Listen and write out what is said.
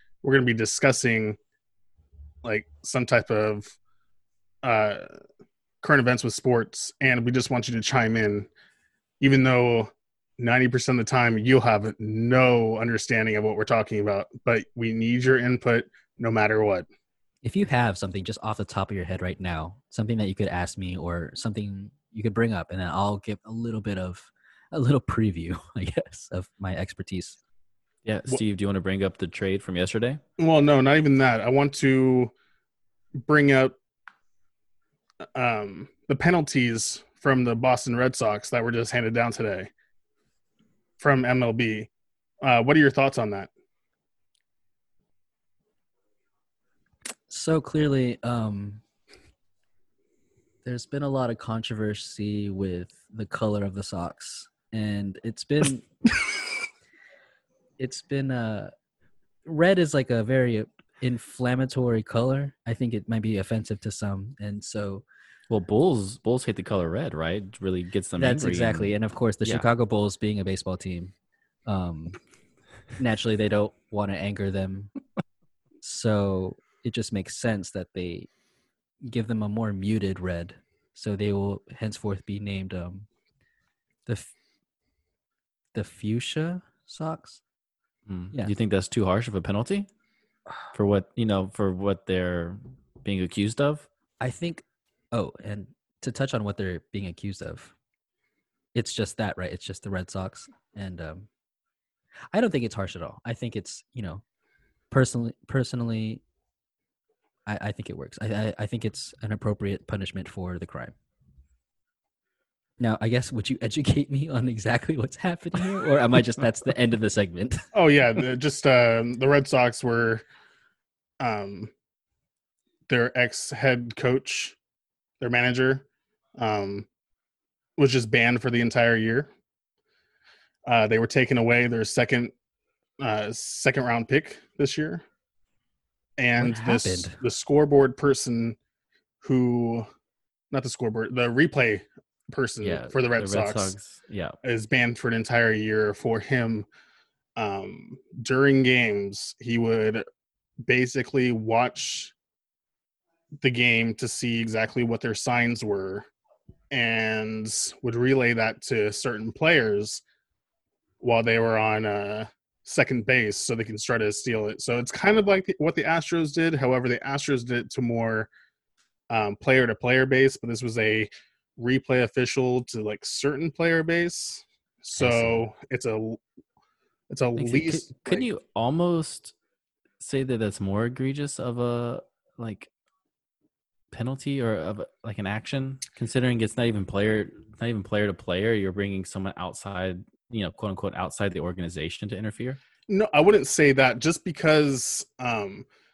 we're gonna be discussing like some type of uh, current events with sports, and we just want you to chime in, even though. 90% of the time you'll have no understanding of what we're talking about but we need your input no matter what If you have something just off the top of your head right now, something that you could ask me or something you could bring up, and then I'll give a little bit of a little preview, I guess, of my expertise. yeah, Steve, do you want to bring up the trade from yesterday? Well, no, not even that. I want to bring up um, the penalties from the Boston Red Sox that were just handed down today from MLB. Uh, what are your thoughts on that? So clearly, um, there's been a lot of controversy with the color of the socks, and it's been it's been uh, red is like a very inflammatory color. I think it might be offensive to some, and so Well, Bulls Bulls hate the color red, right? It really gets them that's angry and- exactly. And of course, the Yeah. Chicago Bulls, being a baseball team, um, naturally they don't want to anger them, so it just makes sense that they give them a more muted red. So they will henceforth be named um, the f- the fuchsia socks. Mm. Yeah. Do you think that's too harsh of a penalty for what, you know, for what they're being accused of? I think. Oh, and to touch on what they're being accused of, it's just that, right? It's just the Red Sox, and um, I don't think it's harsh at all. I think it's you know, personally, personally, I, I think it works. I, I I think it's an appropriate punishment for the crime. Now, I guess would you educate me on exactly what's happening here, or am I just that's the end of the segment? Oh yeah, the, just um, the Red Sox were um, their ex head coach, their manager, um, was just banned for the entire year. Uh, they were taking away their second uh, second round pick this year, and this happened? the scoreboard person who, not the scoreboard, the replay person for the Red, Sox Yeah. is banned for an entire year for him um during games he would basically watch the game to see exactly what their signs were and would relay that to certain players while they were on uh second base so they can try to steal it. So it's kind of like the, what the Astros did. However, the Astros did it to more um, player to player base, but this was a replay official to like certain player base. So it's a it's a Makes it- least. could, not like- you almost say that that's more egregious of a like penalty or of a, like an action considering it's not even player not even player to player you're bringing someone outside you know quote unquote outside the organization to interfere No, I wouldn't say that. Just because um,